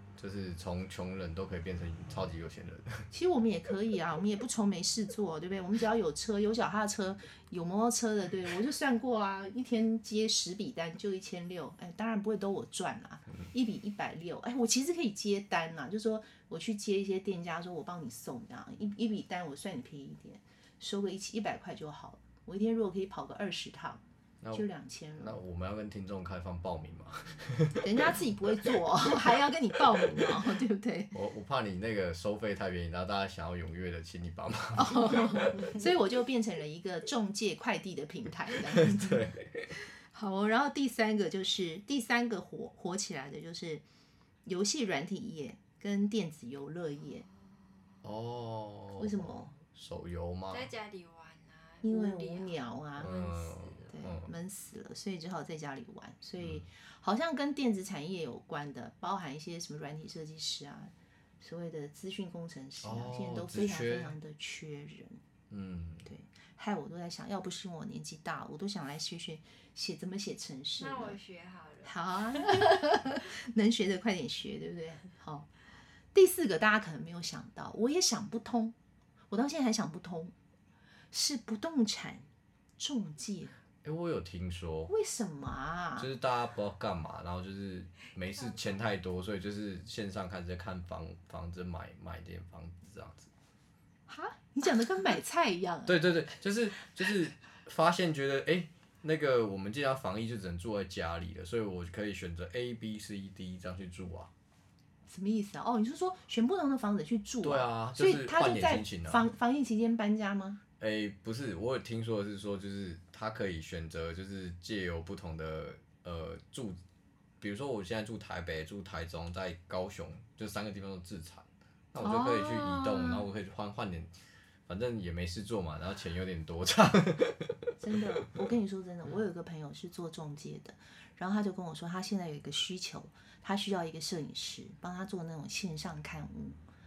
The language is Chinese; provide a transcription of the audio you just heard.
就是从穷人都可以变成超级有钱人。其实我们也可以啊，我们也不愁没事做，对不对？我们只要有车、有脚踏车、有摩托车的，对我就算过啊，一天接十笔单就一千六，哎，当然不会都我赚啦，嗯一笔一百六，哎，我其实可以接单啦，就说我去接一些店家，说我帮你送这样，一一笔单我算你便宜一点，收个一一百块就好了。我一天如果可以跑个二十趟，那就两千了那。我们要跟听众开放报名吗？人家自己不会做、哦， 还要跟你报名哦，对不对？我我怕你那个收费太便宜，然后大家想要踊跃的，请你 帮忙。哦所以我就变成了一个中介快递的平台这样子。 对，好哦，然后第三个就是第三个火火起来的就是游戏软体业跟电子游乐业，哦，为什么？手游吗？在家里玩啊，因为无无聊，聊啊，闷死了。对嗯，闷死了，所以只好在家里玩。所以好像跟电子产业有关的，包含一些什么软体设计师啊，所谓的资讯工程师啊，哦现在都职非常缺非常的缺人。嗯，害我都在想，要不是因为我年纪大了，我都想来学学写怎么写程式那了。我学好了。好啊， 能学的快点学，对不对？好，第四个大家可能没有想到，我也想不通，我到现在还想不通，是不动产中介，哎、我有听说，为什么啊就？是大家不知道干嘛，然后就是没事钱太多，所以就是线上开始在看房房子买买点房子这样子。哈，你讲的跟买菜一样、啊。对对对，就是就是发现觉得哎、诶那个我们既然防疫就只能住在家里了，所以我可以选择 A B C D 这样去住啊。什么意思啊？哦，你是说选不同的房子去住、对啊所就以是他换就点在心情啊防防疫期间搬家吗？哎、不是，我有听说的是说，就是他可以选择，就是借由不同的呃住，比如说我现在住台北、住台中、在高雄，就三个地方都自产，那我就可以去移动，哦然后我可以换换点，反正也没事做嘛，然后钱有点多这样。 真的，我跟你说真的，我有一个朋友是做中介的，然后他就跟我说，他现在有一个需求，他需要一个摄影师帮他做那种线上看屋，